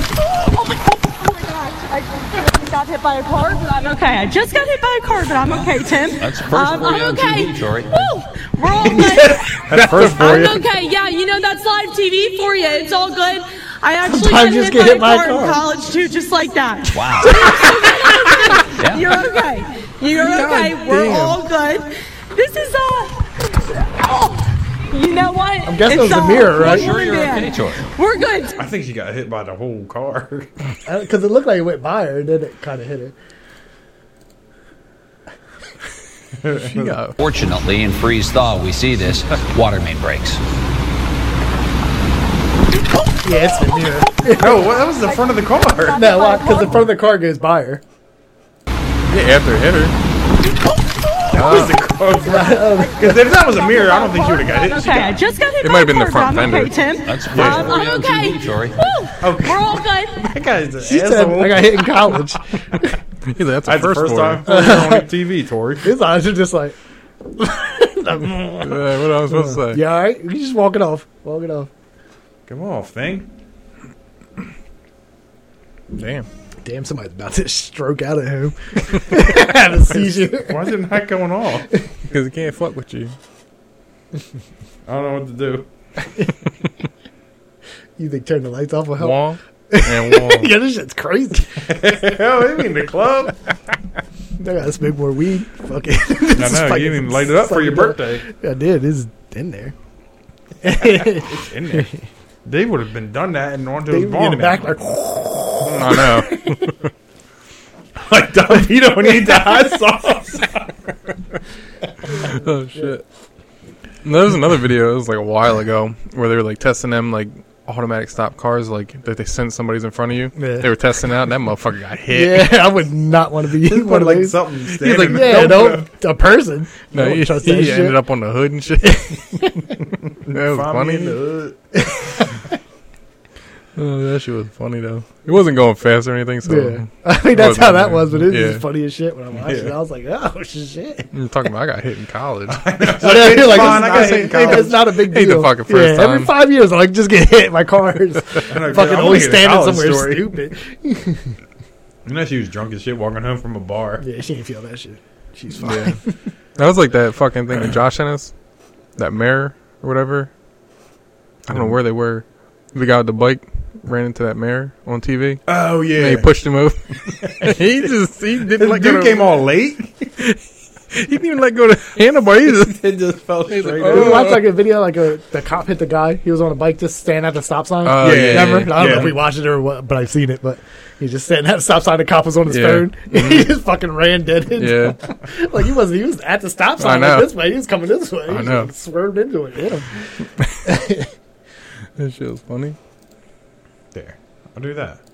my gosh, I just got hit by a car, but I'm okay. I just got hit by a car, but I'm okay, Tim. That's first for you I'm on Um, okay. TV, Tori. Woo! We're all good. That's first for you. I'm okay. Yeah, you know that's live TV for you. It's all good. I actually Sometimes got you just hit, get hit by a by a car, in car. college too, just like that. Wow. You're okay. You're okay. We're all good. This is uh. Oh, you know what? I'm guessing it was a mirror, right? Sure you're okay, Tori. We're good. I think she got hit by the whole car. Because it looked like it went by her, and then it kind of hit her. She got Fortunately, in freeze thaw, we see this water main breaks. Yeah, it's the mirror. no, Oh, what- that was the front of the car. No, because the front of the car goes by her. yeah, after it hit her. That was the car. Because if that was a mirror, I don't think she would have got hit. She Okay, I just got hit It by might a have been the car, front but I'm fender. Okay, Tim. That's first Um, for you I'm on okay. TV, Tori. Woo! Okay. We're all good. That guy's an She said, asshole. I got hit in college. He's like, that's a That's the first, first for time time. we were on TV, Tori. His eyes are just like, what I was supposed to say. yeah, all right. You just walk it off. Walk it off. Come off, thing. Damn. Damn, somebody's about to stroke out at home. Have a seizure. Why is it not going off? Because it can't fuck with you. I don't know what to do. You think turn the lights off will help? Wong and Wong. Yeah, this shit's crazy. Hell, they mean the club. I gotta smoke more weed. Fuck it. This I is know. fucking You even light it up for your psychedelic. birthday. I did. It's in there. in there. They would have been done that and onto They his would be in bomb. the back like, like, I know. like Don Vito when he eat the hot sauce. Oh shit! And there was another video. It was like a while ago where they were like testing them like automatic stop cars, like that they send somebody's in front of you. Yeah. They were testing out, and that motherfucker got hit. yeah, I would not want to be one Put of like those. something He's like, standing. yeah, don't a person. No, Don't he, trust he that shit. ended up on the hood and shit. that Oh, was funny. funny. Oh, that shit was funny though. It wasn't going fast or anything. So Yeah. I mean that's Wasn't how that there. was, but it was Yeah. just funny as shit when I watched it. Yeah. I was like, oh shit. you're talking about I got hit in college. Yeah, you're like, fine, it's I not- got hit in it's college. it's not a big deal. Ain't the fucking first yeah, every time. five years, I like just get hit by cars. fucking always standing somewhere stupid. You know, she was drunk as shit walking home from a bar. Yeah, she ain't feel that shit. She's fine. yeah, that was like that fucking thing with Josh Ennis, that mayor or whatever. I don't know where they were. The guy with the bike ran into that mayor on TV. Oh, yeah. And he pushed him over. he just he didn't His let go. dude to- came all late. He didn't even let go to handlebar. He just It just fell straight like, over. Did we watch like a video like a the cop hit the guy? He was on a bike just standing at the stop sign. Oh, Yeah, yeah, yeah, Remember? yeah. I don't Yeah. know if we watched it or what, but I've seen it. But he just standing at the stop sign. The cop was on his Yeah. Mm-hmm. phone. he just fucking ran dead. Into yeah. him. like he wasn't. He was at the stop sign know. like this way. He was coming this way. He just, know. like, swerved into it. Hit him. That shit was funny. "Oh." There. I'll do that.